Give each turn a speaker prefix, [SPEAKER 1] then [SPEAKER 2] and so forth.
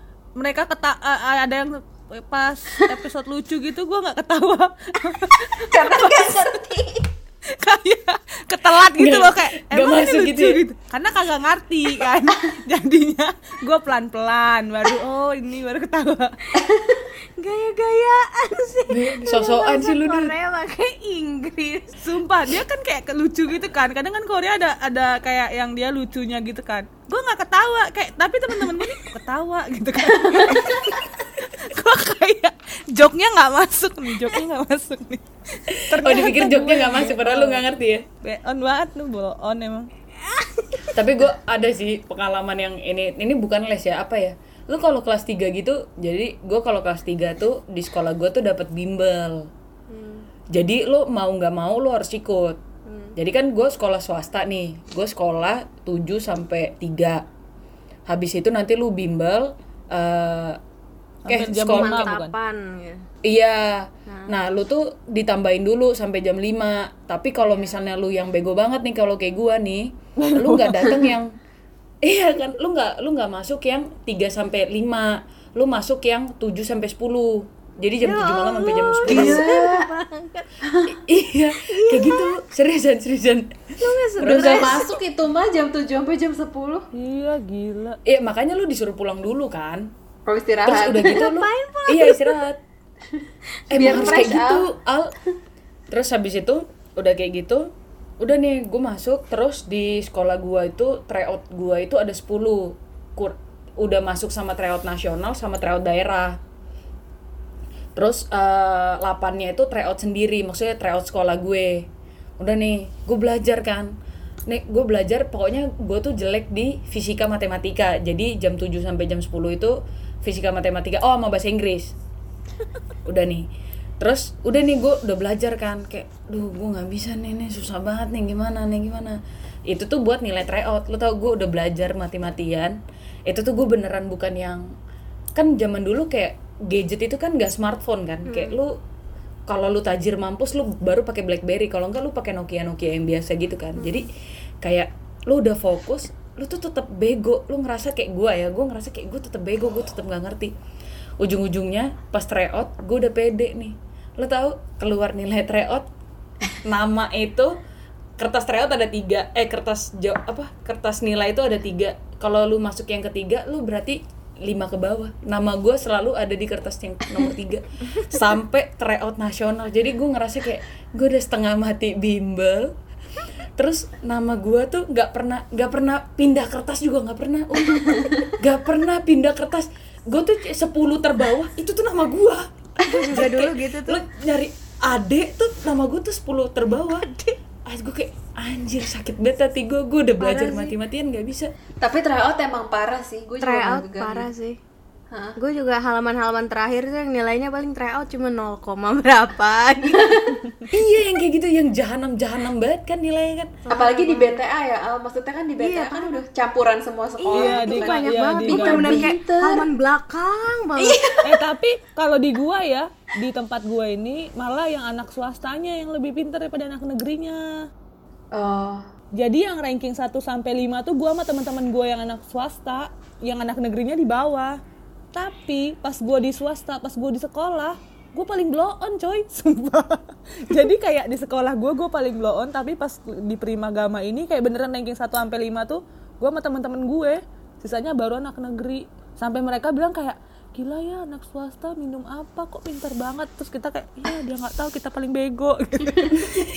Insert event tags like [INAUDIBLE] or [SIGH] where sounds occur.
[SPEAKER 1] mereka keta a- ada yang pas episode lucu gitu gue nggak ketawa [LAUGHS]
[SPEAKER 2] Karena gak [LAUGHS] ngerti. [LAUGHS]
[SPEAKER 1] kayak ketelat gitu
[SPEAKER 3] Nggak-
[SPEAKER 1] loh kayak emang ini
[SPEAKER 3] masuk
[SPEAKER 1] lucu
[SPEAKER 3] gitu ya?"
[SPEAKER 1] gitu. Karena kagak ngerti kan. [LAUGHS] Jadinya gue pelan pelan baru oh ini baru ketawa. [LAUGHS]
[SPEAKER 4] Gaya-gayaan sih.
[SPEAKER 3] Sosokan sih lu.
[SPEAKER 4] Korea pakai Inggris.
[SPEAKER 1] Sumpah dia kan kayak lucu gitu kan. Kadang kan Korea ada ada kayak yang dia lucunya gitu kan. Gue nggak ketawa kayak tapi teman-teman gue nih ketawa gitu kan. Gue kayak joknya nggak masuk nih joknya nggak masuk nih. [LAUGHS]
[SPEAKER 3] Oh dipikir joknya nggak masuk padahal lu nggak ngerti ya.
[SPEAKER 1] On banget lu on emang. [LAUGHS]
[SPEAKER 3] Tapi gue ada sih pengalaman yang ini ini bukan les ya apa ya? Lu kalau kelas 3 gitu jadi gue kalau kelas 3 tuh di sekolah gue tuh dapat bimbel. Jadi lu mau nggak mau lu harus ikut. Jadi kan gue sekolah swasta nih gue sekolah 7 sampai 3 habis itu nanti lu bimbel eh eh
[SPEAKER 1] Sampai jam
[SPEAKER 3] sekolah
[SPEAKER 1] lima. bukan?
[SPEAKER 4] Gitu.
[SPEAKER 3] Iya. Nah, lu tuh ditambahin dulu sampai jam 5. Tapi kalau misalnya lu yang bego banget nih kalau kayak gua nih, [LAUGHS] lu nggak datang yang [LAUGHS] Iya kan, lu nggak lu nggak masuk yang 3 sampai 5. Lu masuk yang 7 sampai 10. Jadi jam 7 malam sampai jam 10.
[SPEAKER 2] Iya. [LAUGHS]
[SPEAKER 3] iya, kayak gitu. Seriusan, seriusan.
[SPEAKER 2] Udah gak masuk itu mah jam 7 sampai jam 10.
[SPEAKER 1] iya gila
[SPEAKER 3] Iya, makanya lu disuruh pulang dulu kan.
[SPEAKER 2] Kalau
[SPEAKER 3] Terus
[SPEAKER 2] istirahat.
[SPEAKER 3] udah gitu lu Iya istirahat. [LAUGHS] Emang
[SPEAKER 2] Biar
[SPEAKER 3] harus kayak gitu Al. Terus habis itu Udah kayak gitu Udah nih gue masuk Terus di sekolah gua itu Tryout gua itu ada 10 Kur Udah masuk sama tryout nasional Sama tryout daerah. Terus eh 8-nya itu tryout sendiri Maksudnya tryout sekolah gue. Udah nih Gue belajar kan. Nih gue belajar pokoknya gue tuh jelek di fisika matematika. Jadi jam 7 sampai jam 10 itu fisika matematika. Oh sama bahasa Inggris. Udah nih. Terus udah nih gue udah belajar kan. Kayak duh gue nggak bisa nih, nih. Susah banget nih. Gimana nih gimana? Itu tuh buat nilai tryout. Lo tau gue udah belajar mati-matian Itu tuh gue beneran bukan yang Kan zaman dulu kayak gadget itu kan gak smartphone kan. Kayak lu kalau lu tajir mampus lu baru pakai BlackBerry. Kalau enggak lu pakai Nokia Nokia yang biasa gitu kan. Jadi kayak lu udah fokus lu tuh tetap bego. Lu ngerasa kayak gua ya. Gua ngerasa kayak gua tetap bego gua tetap nggak ngerti. Ujung-ujungnya pas tryout gua udah pede nih. Lu tahu keluar nilai tryout [LAUGHS] nama itu kertas tryout ada tiga. Eh kertas jo apa kertas nilai itu ada tiga. Kalau lu masuk yang ketiga lu berarti lima ke bawah. Nama gue selalu ada di kertas yang nomor tiga. [LAUGHS] Sampai tryout nasional. Jadi gue ngerasa kayak gue udah setengah mati bimbel terus nama gue tuh nggak pernah nggak pernah pindah kertas juga nggak pernah [LAUGHS] nggak pernah pindah kertas. Gue tuh 10 terbawah itu tuh nama gue
[SPEAKER 4] juga dulu gitu tuh.
[SPEAKER 3] lu nyari ade tuh nama gue tuh 10 terbawah. Ah gue kayak anjir sakit banget hati gue gue udah belajar mati-matian nggak bisa.
[SPEAKER 2] Tapi tryout emang parah sih. Gue juga
[SPEAKER 4] tryout
[SPEAKER 2] juga
[SPEAKER 4] parah sih
[SPEAKER 2] Hah?
[SPEAKER 4] gue juga halaman-halaman terakhir tuh yang nilainya paling tryout cuma 0, berapa gitu. [LAUGHS]
[SPEAKER 3] iya yang kayak gitu yang jahanam jahanam banget kan nilainya kan
[SPEAKER 2] Apalagi di BTA ya, Al. Maksudnya kan di BTA
[SPEAKER 4] Iya,
[SPEAKER 2] kan udah campuran semua sekolah
[SPEAKER 1] Iya,
[SPEAKER 2] gitu
[SPEAKER 1] di-
[SPEAKER 2] kan.
[SPEAKER 4] banyak
[SPEAKER 1] iya,
[SPEAKER 4] banget
[SPEAKER 1] di-
[SPEAKER 4] bener-bener kayak
[SPEAKER 2] Pinter.
[SPEAKER 4] halaman belakang banget
[SPEAKER 1] eh tapi kalau di gua ya di tempat gua ini malah yang anak swastanya yang lebih pintar daripada anak negerinya
[SPEAKER 2] Oh.
[SPEAKER 1] jadi yang ranking 1 sampai 5 tuh gua sama teman-teman gua yang anak swasta yang anak negerinya di bawah tapi pas gua di swasta pas gua di sekolah gue paling blow on coy. [LAUGHS] Sumpah. Jadi kayak di sekolah gue gue paling blow on. Tapi pas di Primagama ini kayak beneran ranking 1 sampai 5 tuh gue sama teman-teman gue sisanya baru anak negeri. Sampai mereka bilang kayak gila ya anak swasta minum apa? Kok pinter banget? Terus kita kayak iya dia nggak tahu kita paling bego.